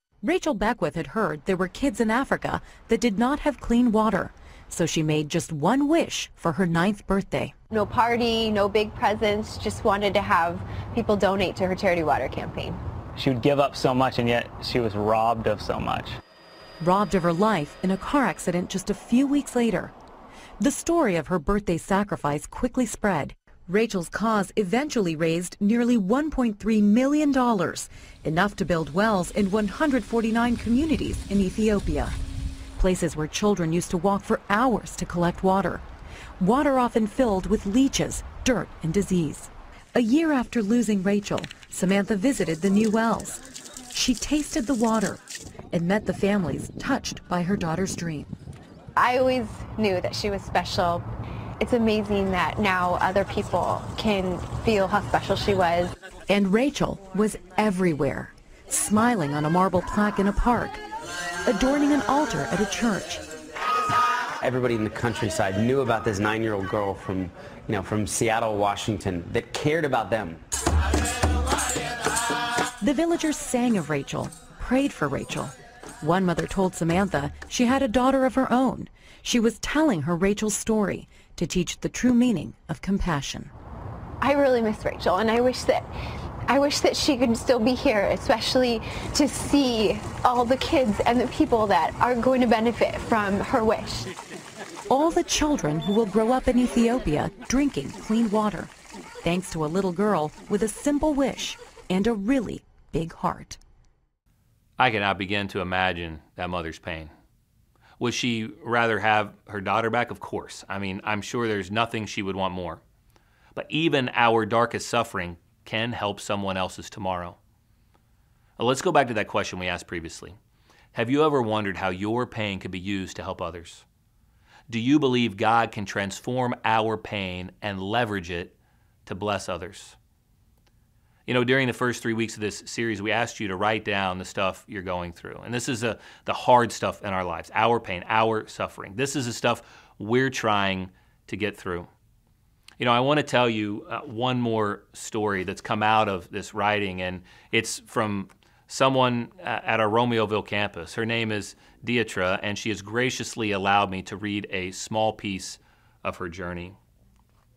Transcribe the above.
Rachel Beckwith had heard there were kids in Africa that did not have clean water so she made just one wish for her ninth birthday. No party, no big presents, just wanted to have people donate to her charity water campaign. She would give up so much and yet she was robbed of so much. Robbed of her life in a car accident just a few weeks later. The story of her birthday sacrifice quickly spread. Rachel's cause eventually raised nearly $1.3 million, enough to build wells in 149 communities in Ethiopia places where children used to walk for hours to collect water. Water often filled with leeches, dirt, and disease. A year after losing Rachel, Samantha visited the new wells. She tasted the water and met the families touched by her daughter's dream. I always knew that she was special. It's amazing that now other people can feel how special she was. And Rachel was everywhere, smiling on a marble plaque in a park, adorning an altar at a church. Everybody in the countryside knew about this nine-year-old girl from, you know, from Seattle, Washington, that cared about them. The villagers sang of Rachel, prayed for Rachel. One mother told Samantha she had a daughter of her own. She was telling her Rachel's story to teach the true meaning of compassion. I really miss Rachel, and I wish that I wish that she could still be here, especially to see all the kids and the people that are going to benefit from her wish. All the children who will grow up in Ethiopia drinking clean water, thanks to a little girl with a simple wish and a really big heart. I cannot begin to imagine that mother's pain. Would she rather have her daughter back? Of course. I mean, I'm sure there's nothing she would want more. But even our darkest suffering can help someone else's tomorrow. Well, let's go back to that question we asked previously. Have you ever wondered how your pain could be used to help others? Do you believe God can transform our pain and leverage it to bless others? You know, during the first three weeks of this series, we asked you to write down the stuff you're going through. And this is a, the hard stuff in our lives our pain, our suffering. This is the stuff we're trying to get through. You know, I want to tell you uh, one more story that's come out of this writing, and it's from someone uh, at our Romeoville campus. Her name is Dietra, and she has graciously allowed me to read a small piece of her journey.